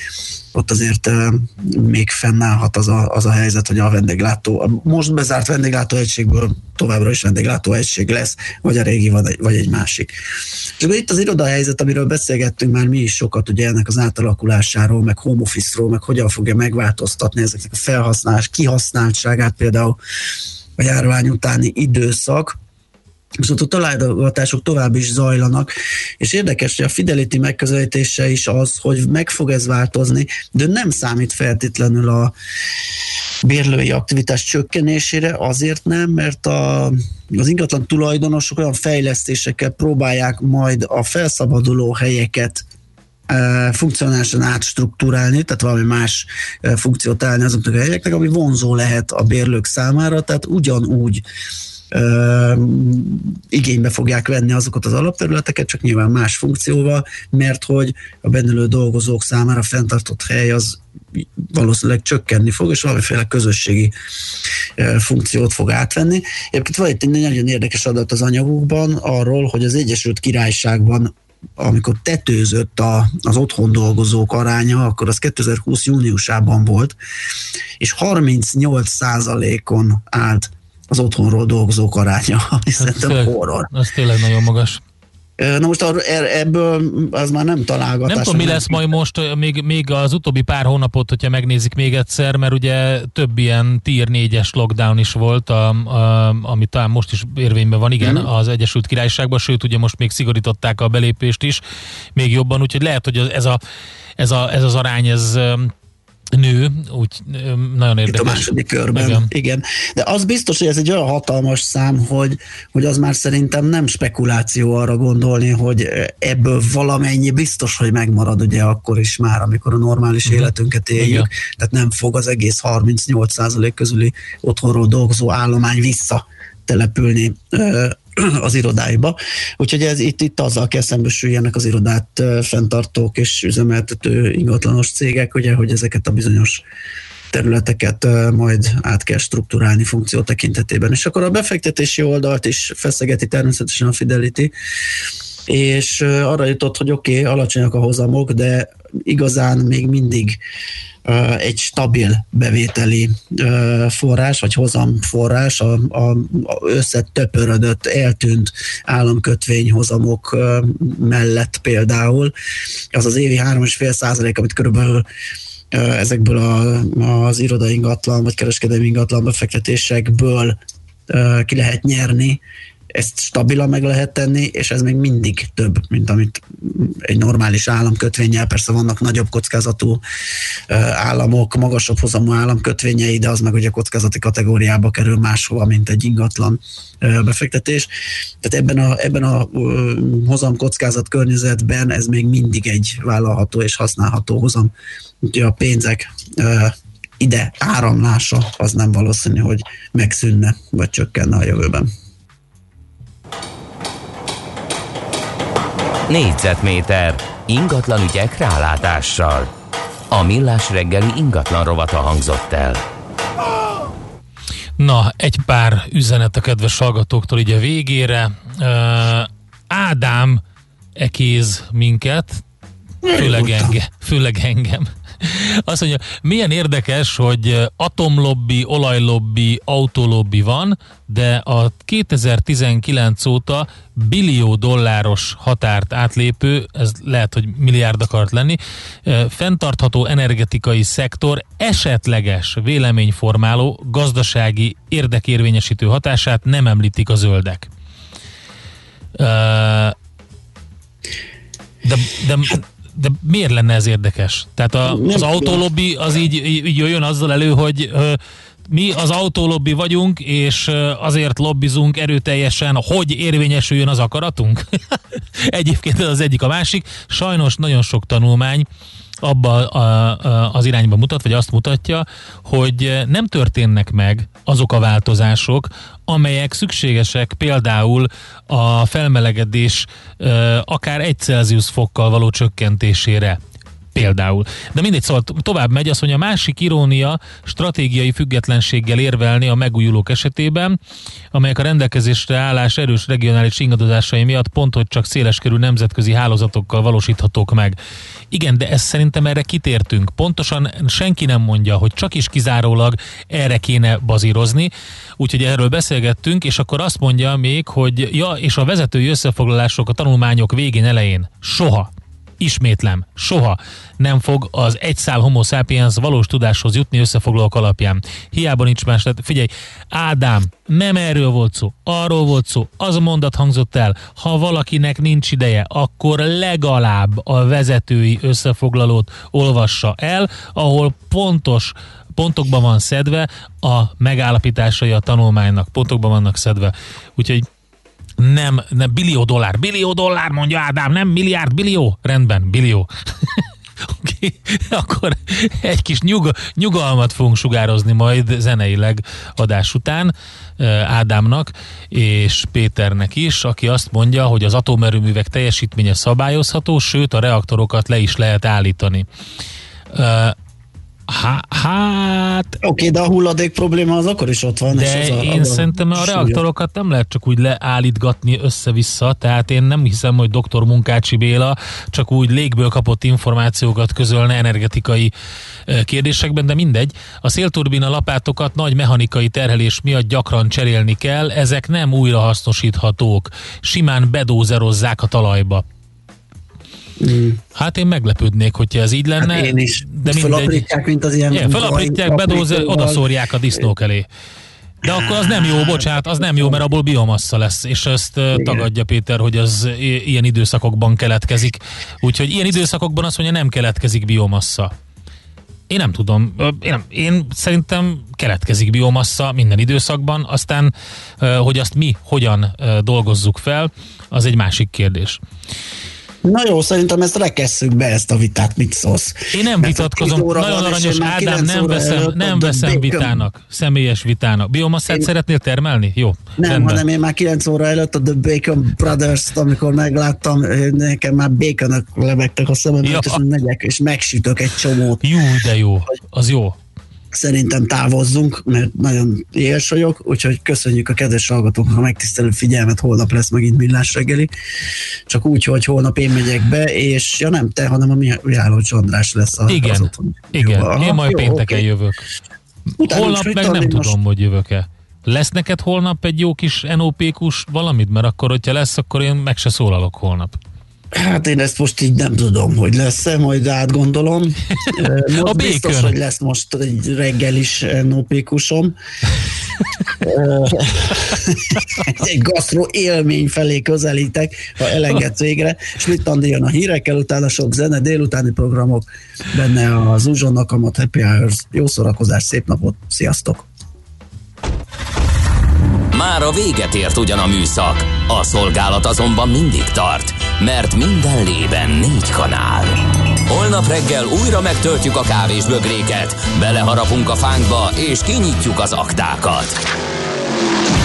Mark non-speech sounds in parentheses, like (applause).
ott azért még fennállhat az a, az a helyzet, hogy a vendéglátó, a most bezárt vendéglátó egységből továbbra is vendéglátó egység lesz, vagy a régi, vagy, egy másik. Csak itt az irodahelyzet, amiről beszélgettünk már mi is sokat, ugye ennek az átalakulásáról, meg home office-ról, meg hogyan fogja megváltoztatni ezeknek a felhasználás, kihasználtságát például a járvány utáni időszak, Viszont a találgatások tovább is zajlanak, és érdekes, hogy a Fidelity megközelítése is az, hogy meg fog ez változni, de nem számít feltétlenül a bérlői aktivitás csökkenésére, azért nem, mert a, az ingatlan tulajdonosok olyan fejlesztésekkel próbálják majd a felszabaduló helyeket e, funkcionálisan átstruktúrálni, tehát valami más e, funkciót állni azoknak a helyeknek, ami vonzó lehet a bérlők számára, tehát ugyanúgy igénybe fogják venni azokat az alapterületeket, csak nyilván más funkcióval, mert hogy a bennülő dolgozók számára fenntartott hely az valószínűleg csökkenni fog, és valamiféle közösségi funkciót fog átvenni. Egyébként van itt egy nagyon érdekes adat az anyagokban arról, hogy az Egyesült Királyságban amikor tetőzött a, az otthon dolgozók aránya, akkor az 2020 júniusában volt, és 38 on állt az otthonról dolgozók aránya, (laughs) ami szerintem horror. Ez tényleg nagyon magas. Na most e- ebből az már nem találgatás. Nem tudom, mi lesz majd most, még, még az utóbbi pár hónapot, hogyha megnézik még egyszer, mert ugye több ilyen tier 4-es lockdown is volt, a, a, ami talán most is érvényben van, igen, mm. az Egyesült Királyságban, sőt ugye most még szigorították a belépést is még jobban, úgyhogy lehet, hogy ez, a, ez, a, ez az arány, ez nő, úgy nagyon Itt érdekes. a második körben. Igen. Igen. Igen. De az biztos, hogy ez egy olyan hatalmas szám, hogy, hogy az már szerintem nem spekuláció arra gondolni, hogy ebből valamennyi biztos, hogy megmarad ugye akkor is már, amikor a normális Mhm. életünket éljük. Igen. Tehát nem fog az egész 38% közüli otthonról dolgozó állomány vissza települni az irodáiba. Úgyhogy ez itt, itt azzal kell szembesüljenek az irodát fenntartók és üzemeltető ingatlanos cégek, ugye, hogy ezeket a bizonyos területeket majd át kell strukturálni funkció tekintetében. És akkor a befektetési oldalt is feszegeti természetesen a Fidelity, és arra jutott, hogy oké, okay, alacsonyak a hozamok, de igazán még mindig egy stabil bevételi forrás, vagy hozamforrás, a, a, a összetöpörödött, eltűnt államkötvény hozamok mellett például. Az az évi 3,5 százalék, amit körülbelül ezekből a, az irodai ingatlan, vagy kereskedelmi ingatlan befektetésekből ki lehet nyerni, ezt stabilan meg lehet tenni, és ez még mindig több, mint amit egy normális államkötvényel, persze vannak nagyobb kockázatú államok, magasabb hozamú államkötvényei, de az meg ugye kockázati kategóriába kerül máshova, mint egy ingatlan befektetés. Tehát ebben a, ebben a ö, hozam kockázat környezetben ez még mindig egy vállalható és használható hozam. Úgyhogy a pénzek ide áramlása az nem valószínű, hogy megszűnne, vagy csökkenne a jövőben. Négyzetméter ingatlan ügyek rálátással. A millás reggeli ingatlan rovata hangzott el. Na, egy pár üzenet a kedves hallgatóktól így a végére. Ö, Ádám ekéz minket, főleg, enge, főleg engem. Azt mondja, milyen érdekes, hogy atomlobby, olajlobby, autolobby van, de a 2019 óta billió dolláros határt átlépő, ez lehet, hogy milliárd akart lenni, fenntartható energetikai szektor esetleges véleményformáló gazdasági érdekérvényesítő hatását nem említik a zöldek. De, de, de miért lenne ez érdekes? Tehát a, az autólobbi az így, így jöjjön azzal elő, hogy ö, mi az autólobbi vagyunk, és azért lobbizunk erőteljesen, hogy érvényesüljön az akaratunk? (laughs) Egyébként ez az egyik a másik. Sajnos nagyon sok tanulmány abba a, a, az irányba mutat, vagy azt mutatja, hogy nem történnek meg azok a változások, amelyek szükségesek például a felmelegedés akár egy Celsius fokkal való csökkentésére. Például. De mindegy, szóval to- tovább megy, azt mondja, a másik irónia stratégiai függetlenséggel érvelni a megújulók esetében, amelyek a rendelkezésre állás erős regionális ingadozásai miatt pont, hogy csak széleskörű nemzetközi hálózatokkal valósíthatók meg. Igen, de ezt szerintem erre kitértünk. Pontosan senki nem mondja, hogy csak is kizárólag erre kéne bazírozni, úgyhogy erről beszélgettünk, és akkor azt mondja még, hogy ja, és a vezetői összefoglalások a tanulmányok végén elején soha Ismétlem, soha nem fog az egy szál homo sapiens valós tudáshoz jutni összefoglalók alapján. Hiába nincs más. Tehát figyelj, Ádám, nem erről volt szó, arról volt szó, az a mondat hangzott el, ha valakinek nincs ideje, akkor legalább a vezetői összefoglalót olvassa el, ahol pontos pontokban van szedve a megállapításai a tanulmánynak, pontokban vannak szedve. Úgyhogy nem, nem, billió dollár. Billió dollár, mondja Ádám, nem milliárd, billió. Rendben, billió. (laughs) Oké, akkor egy kis nyug, nyugalmat fogunk sugározni majd zeneileg adás után Ádámnak és Péternek is, aki azt mondja, hogy az atomerőművek teljesítménye szabályozható, sőt a reaktorokat le is lehet állítani. Há, hát... Oké, okay, de a hulladék probléma az akkor is ott van. és De az a, én az a szerintem a súlya. reaktorokat nem lehet csak úgy leállítgatni össze-vissza, tehát én nem hiszem, hogy dr. Munkácsi Béla csak úgy légből kapott információkat közölne energetikai kérdésekben, de mindegy. A szélturbina lapátokat nagy mechanikai terhelés miatt gyakran cserélni kell, ezek nem újrahasznosíthatók, simán bedózerozzák a talajba. Mm. Hát én meglepődnék, hogyha ez így lenne. Hát én is. De mindegy. Felaprítják, mint az ilyen... Igen, felaprítják, bedózer, odaszórják a disznók elé. De akkor az nem jó, bocsánat, az nem jó, mert abból biomassa lesz, és ezt Igen. tagadja Péter, hogy az i- ilyen időszakokban keletkezik. Úgyhogy ilyen időszakokban azt mondja, nem keletkezik biomassa. Én nem tudom. Én, nem, én szerintem keletkezik biomassa minden időszakban, aztán, hogy azt mi hogyan dolgozzuk fel, az egy másik kérdés. Na jó, szerintem ezt rekesszük be ezt a vitát, mit szólsz? Én nem Mert vitatkozom, nagyon aranyos Ádám, nem veszem, előtt nem veszem vitának, személyes vitának. Biomasszát Én- szeretnél termelni? Jó, Nem, rendben. hanem én már 9 óra előtt a The Bacon Brothers-t, amikor megláttam, nekem már baconok lebegtek a szemem, ja. és megyek, és megsütök egy csomót. Jó, de jó, az jó. Szerintem távozzunk, mert nagyon éhes vagyok, úgyhogy köszönjük a kedves hallgatóknak a megtisztelő figyelmet, holnap lesz megint millás reggeli. Csak úgy, hogy holnap én megyek be, és ja nem te, hanem a Mihály András lesz a, az Igen, otthon. igen, Jó, aha, én majd jó, pénteken oké. jövök. Utána Holnap meg nem tanulni tudom, most? hogy jövök-e. Lesz neked holnap egy jó kis NOP-kus valamit? Mert akkor, hogyha lesz, akkor én meg se szólalok holnap. Hát én ezt most így nem tudom, hogy lesz-e, majd átgondolom. (laughs) A Most biztos, bacon. hogy lesz most egy reggel is NOP-kusom. (laughs) egy gasztro élmény felé közelítek, ha elengedsz végre. Schmidt Andi jön a hírekkel, utána sok zene, délutáni programok, benne az Uzsonnak a Happy Hours. Jó szórakozás, szép napot, sziasztok! Már a véget ért ugyan a műszak, a szolgálat azonban mindig tart, mert minden lében négy kanál. Holnap reggel újra megtöltjük a kávés bögréket, beleharapunk a fánkba és kinyitjuk az aktákat.